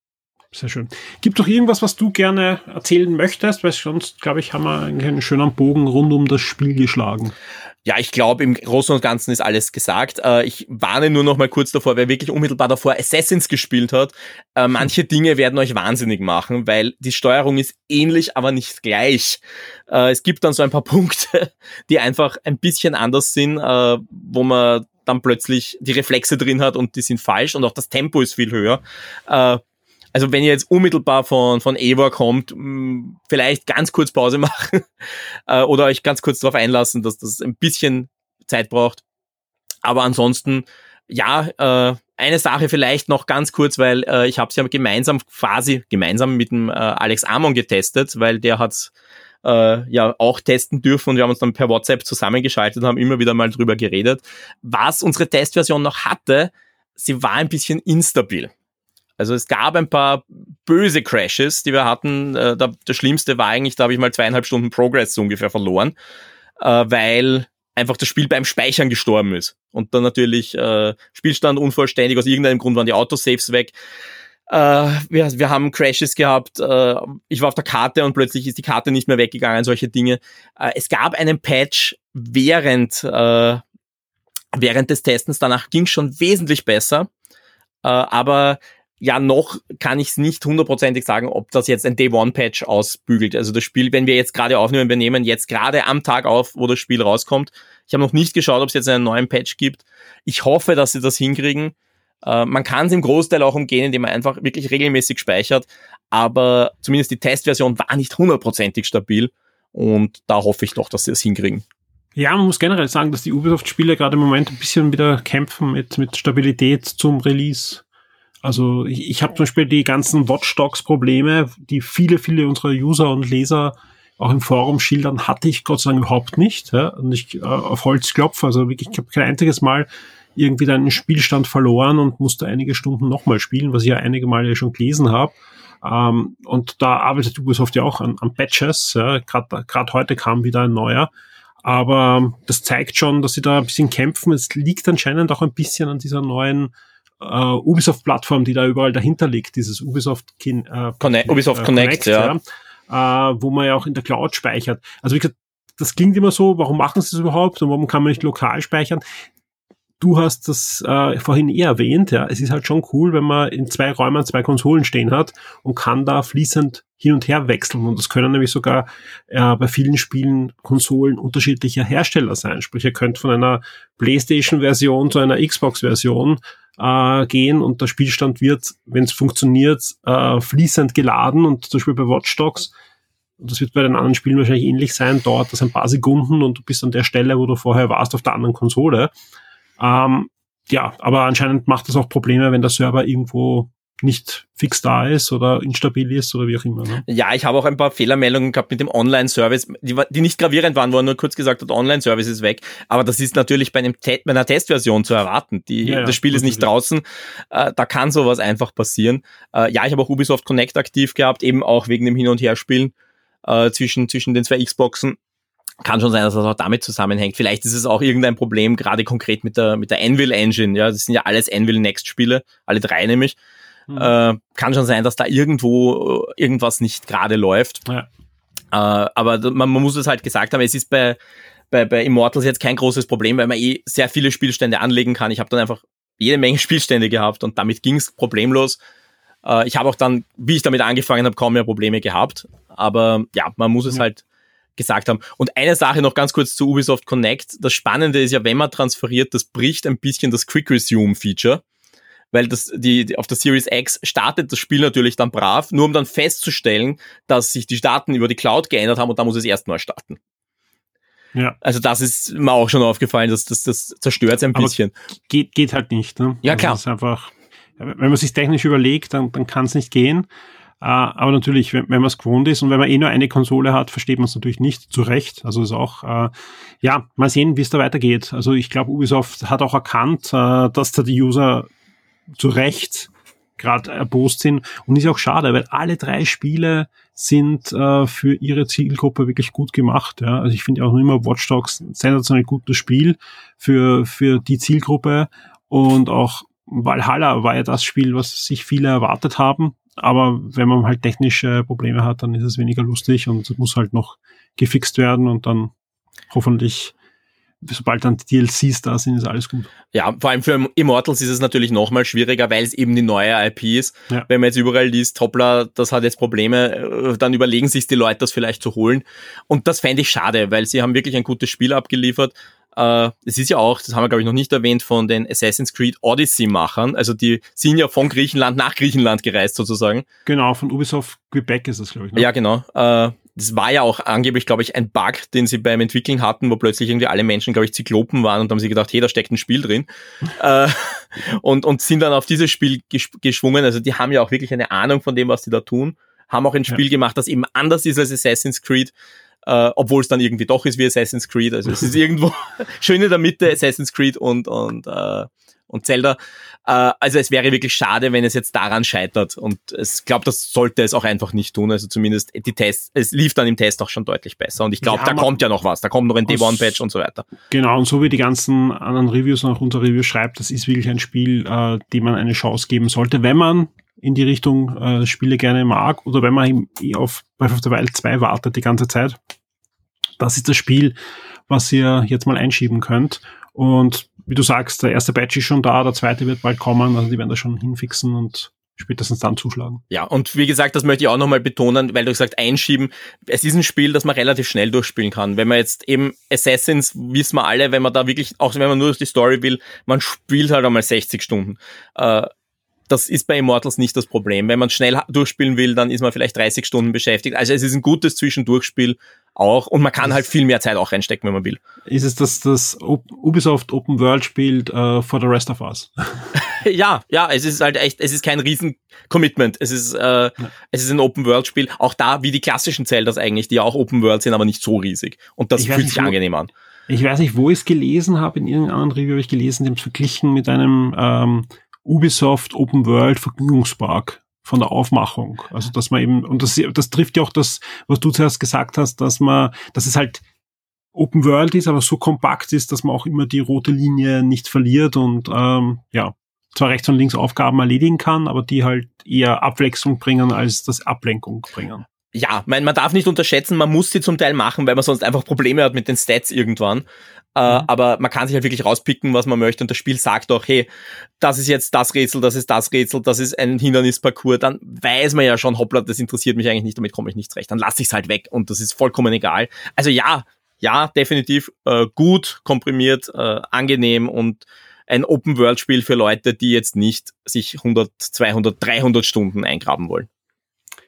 Sehr schön. Gibt doch irgendwas, was du gerne erzählen möchtest, weil sonst, glaube ich, haben wir einen schönen Bogen rund um das Spiel geschlagen. Ja, ich glaube, im Großen und Ganzen ist alles gesagt. Äh, ich warne nur noch mal kurz davor, wer wirklich unmittelbar davor Assassins gespielt hat. Äh, manche Dinge werden euch wahnsinnig machen, weil die Steuerung ist ähnlich, aber nicht gleich. Äh, es gibt dann so ein paar Punkte, die einfach ein bisschen anders sind, wo man dann plötzlich die Reflexe drin hat und die sind falsch und auch das Tempo ist viel höher also wenn ihr jetzt unmittelbar von, von Evo kommt, mm, vielleicht ganz kurz Pause machen äh, oder euch ganz kurz darauf einlassen, dass das ein bisschen Zeit braucht. Aber ansonsten, ja, äh, eine Sache vielleicht noch ganz kurz, weil äh, ich habe es ja gemeinsam quasi gemeinsam mit dem äh, Alex Amon getestet, weil der hat äh, ja auch testen dürfen und wir haben uns dann per WhatsApp zusammengeschaltet und haben immer wieder mal drüber geredet. Was unsere Testversion noch hatte, sie war ein bisschen instabil. Also es gab ein paar böse Crashes, die wir hatten. Äh, das Schlimmste war eigentlich, da habe ich mal zweieinhalb Stunden Progress so ungefähr verloren, äh, weil einfach das Spiel beim Speichern gestorben ist. Und dann natürlich äh, Spielstand unvollständig, aus irgendeinem Grund waren die Autosaves weg. Äh, wir, wir haben Crashes gehabt, äh, ich war auf der Karte und plötzlich ist die Karte nicht mehr weggegangen, solche Dinge. Äh, es gab einen Patch während, äh, während des Testens, danach ging es schon wesentlich besser. Äh, aber ja, noch kann ich es nicht hundertprozentig sagen, ob das jetzt ein Day-One-Patch ausbügelt. Also das Spiel, wenn wir jetzt gerade aufnehmen, wir nehmen jetzt gerade am Tag auf, wo das Spiel rauskommt. Ich habe noch nicht geschaut, ob es jetzt einen neuen Patch gibt. Ich hoffe, dass sie das hinkriegen. Äh, man kann es im Großteil auch umgehen, indem man einfach wirklich regelmäßig speichert. Aber zumindest die Testversion war nicht hundertprozentig stabil. Und da hoffe ich doch, dass sie es hinkriegen. Ja, man muss generell sagen, dass die Ubisoft-Spiele gerade im Moment ein bisschen wieder kämpfen mit, mit Stabilität zum Release. Also ich, ich habe zum Beispiel die ganzen Watchdogs-Probleme, die viele, viele unserer User und Leser auch im Forum schildern, hatte ich Gott sei Dank überhaupt nicht. Ja? Und ich äh, auf Holz klopfe, also wirklich, ich habe kein einziges Mal irgendwie dann einen Spielstand verloren und musste einige Stunden nochmal spielen, was ich ja einige Male schon gelesen habe. Ähm, und da arbeitet Ubisoft ja auch an, an Patches. Ja? Gerade heute kam wieder ein neuer. Aber das zeigt schon, dass sie da ein bisschen kämpfen. Es liegt anscheinend auch ein bisschen an dieser neuen äh, Ubisoft-Plattform, die da überall dahinter liegt, dieses Ubisoft, Kin äh, Connect, Ubisoft äh, Connect, Connect ja äh, wo man ja auch in der Cloud speichert. Also wie gesagt, das klingt immer so, warum machen sie das überhaupt und warum kann man nicht lokal speichern? Du hast das äh, vorhin eh erwähnt, ja. Es ist halt schon cool, wenn man in zwei Räumen zwei Konsolen stehen hat und kann da fließend hin und her wechseln. Und das können nämlich sogar äh, bei vielen Spielen Konsolen unterschiedlicher Hersteller sein. Sprich, ihr könnt von einer PlayStation-Version zu einer Xbox-Version äh, gehen und der Spielstand wird, wenn es funktioniert, äh, fließend geladen und zum Beispiel bei Watch Dogs, und das wird bei den anderen Spielen wahrscheinlich ähnlich sein, dauert das ein paar Sekunden und du bist an der Stelle, wo du vorher warst, auf der anderen Konsole. Ähm, ja, aber anscheinend macht das auch Probleme, wenn der Server irgendwo nicht fix da ist oder instabil ist oder wie auch immer. Ne? Ja, ich habe auch ein paar Fehlermeldungen gehabt mit dem Online-Service, die, die nicht gravierend waren, wo er nur kurz gesagt hat, Online-Service ist weg. Aber das ist natürlich bei, einem Te bei einer Testversion zu erwarten. Die, ja, das Spiel ist nicht draußen. Äh, da kann sowas einfach passieren. Äh, ja, ich habe auch Ubisoft Connect aktiv gehabt, eben auch wegen dem Hin- und Herspielen äh, zwischen, zwischen den zwei Xboxen kann schon sein, dass das auch damit zusammenhängt. Vielleicht ist es auch irgendein Problem, gerade konkret mit der, mit der Anvil Engine. Ja, das sind ja alles Anvil Next Spiele, alle drei nämlich. Mhm. Äh, kann schon sein, dass da irgendwo äh, irgendwas nicht gerade läuft. Ja. Äh, aber man, man muss es halt gesagt haben, es ist bei, bei, bei Immortals jetzt kein großes Problem, weil man eh sehr viele Spielstände anlegen kann. Ich habe dann einfach jede Menge Spielstände gehabt und damit ging es problemlos. Äh, ich habe auch dann, wie ich damit angefangen habe, kaum mehr Probleme gehabt. Aber ja, man muss es ja. halt gesagt haben. Und eine Sache noch ganz kurz zu Ubisoft Connect. Das Spannende ist ja, wenn man transferiert, das bricht ein bisschen das Quick Resume Feature weil das, die, die, auf der Series X startet das Spiel natürlich dann brav, nur um dann festzustellen, dass sich die Daten über die Cloud geändert haben und da muss es erst neu starten. Ja. Also das ist mir auch schon aufgefallen, dass das, das zerstört es ein Aber bisschen. Geht, geht halt nicht. Ne? Ja, klar. Also ist einfach, wenn man sich technisch überlegt, dann, dann kann es nicht gehen. Uh, aber natürlich, wenn, wenn man es gewohnt ist und wenn man eh nur eine Konsole hat, versteht man es natürlich nicht zu Recht. Also ist auch, uh, ja, mal sehen, wie es da weitergeht. Also ich glaube, Ubisoft hat auch erkannt, uh, dass da die User zu Recht gerade erbost sind. Und ist auch schade, weil alle drei Spiele sind äh, für ihre Zielgruppe wirklich gut gemacht. Ja. Also ich finde auch immer Watch Dogs ein sensationell gutes Spiel für, für die Zielgruppe. Und auch Valhalla war ja das Spiel, was sich viele erwartet haben. aber wenn man halt technische Probleme hat, dann ist es weniger lustig und muss halt noch gefixt werden und dann hoffentlich sobald dann die DLCs da sind, ist alles gut. Ja, vor allem für Immortals ist es natürlich nochmal schwieriger, weil es eben die neue IP ist. Ja. Wenn man jetzt überall liest, hoppla, das hat jetzt Probleme, äh, dann überlegen sich die Leute, das vielleicht zu holen. Und das fände ich schade, weil sie haben wirklich ein gutes Spiel abgeliefert. Uh, es ist ja auch, das haben wir glaube ich noch nicht erwähnt, von den Assassin's Creed Odyssey-Machern. Also die sind ja von Griechenland nach Griechenland gereist sozusagen. Genau, von Ubisoft Quebec ist es glaube ich. Ne? Ja, genau. Das war ja auch angeblich, glaube ich, ein Bug, den sie beim Entwickeln hatten, wo plötzlich irgendwie alle Menschen, glaube ich, Zyklopen waren und haben sie gedacht, hey, da steckt ein Spiel drin. äh, und, und sind dann auf dieses Spiel geschwungen. Also die haben ja auch wirklich eine Ahnung von dem, was sie da tun. Haben auch ein Spiel ja. gemacht, das eben anders ist als Assassin's Creed. Uh, obwohl es dann irgendwie doch ist wie Assassin's Creed. Also es ist irgendwo schön in der Mitte Assassin's Creed und, und uh, und Zelda. Äh, also es wäre wirklich schade, wenn es jetzt daran scheitert. Und ich glaube, das sollte es auch einfach nicht tun. Also zumindest die Tests, es lief dann im Test auch schon deutlich besser. Und ich glaube, ja, da kommt ja noch was. Da kommt noch ein Day-One-Patch und so weiter. Genau, und so wie die ganzen anderen Reviews und auch unser Review schreibt, das ist wirklich ein Spiel, äh, dem man eine Chance geben sollte, wenn man in die Richtung äh, Spiele gerne mag oder wenn man auf Breath of the Wild 2 wartet die ganze Zeit. Das ist das Spiel, was ihr jetzt mal einschieben könnt. Und wie du sagst, der erste Batch ist schon da, der zweite wird bald kommen, also die werden da schon hinfixen und spätestens dann zuschlagen. Ja, und wie gesagt, das möchte ich auch nochmal betonen, weil du gesagt einschieben, es ist ein Spiel, das man relativ schnell durchspielen kann. Wenn man jetzt eben Assassins, wissen wir alle, wenn man da wirklich, auch wenn man nur die Story will, man spielt halt einmal 60 Stunden. Äh, das ist bei Immortals nicht das Problem. Wenn man schnell durchspielen will, dann ist man vielleicht 30 Stunden beschäftigt. Also es ist ein gutes Zwischendurchspiel auch und man kann halt viel mehr Zeit auch reinstecken, wenn man will. Ist es das, das Ubisoft Open World spielt uh, for the rest of us? ja, ja, es ist halt echt, es ist kein riesen Commitment. Es ist, äh, ja. es ist ein Open World Spiel. Auch da, wie die klassischen Zeldas eigentlich, die auch Open World sind, aber nicht so riesig. Und das ich fühlt sich wo, angenehm an. Ich weiß nicht, wo ich es gelesen habe, in irgendeinem anderen Review habe ich gelesen, es verglichen mit einem ähm, Ubisoft Open World Vergnügungspark von der Aufmachung. Also dass man eben, und das, das trifft ja auch das, was du zuerst gesagt hast, dass man, dass es halt Open World ist, aber so kompakt ist, dass man auch immer die rote Linie nicht verliert und ähm, ja, zwar rechts und links Aufgaben erledigen kann, aber die halt eher Abwechslung bringen, als das Ablenkung bringen. Ja, man, man darf nicht unterschätzen, man muss sie zum Teil machen, weil man sonst einfach Probleme hat mit den Stats irgendwann. Äh, mhm. aber man kann sich halt wirklich rauspicken, was man möchte und das Spiel sagt auch, hey, das ist jetzt das Rätsel, das ist das Rätsel, das ist ein Hindernisparcours, dann weiß man ja schon, hoppla, das interessiert mich eigentlich nicht, damit komme ich nicht zurecht, dann lasse ich es halt weg und das ist vollkommen egal. Also ja, ja, definitiv äh, gut, komprimiert, äh, angenehm und ein Open-World-Spiel für Leute, die jetzt nicht sich 100, 200, 300 Stunden eingraben wollen.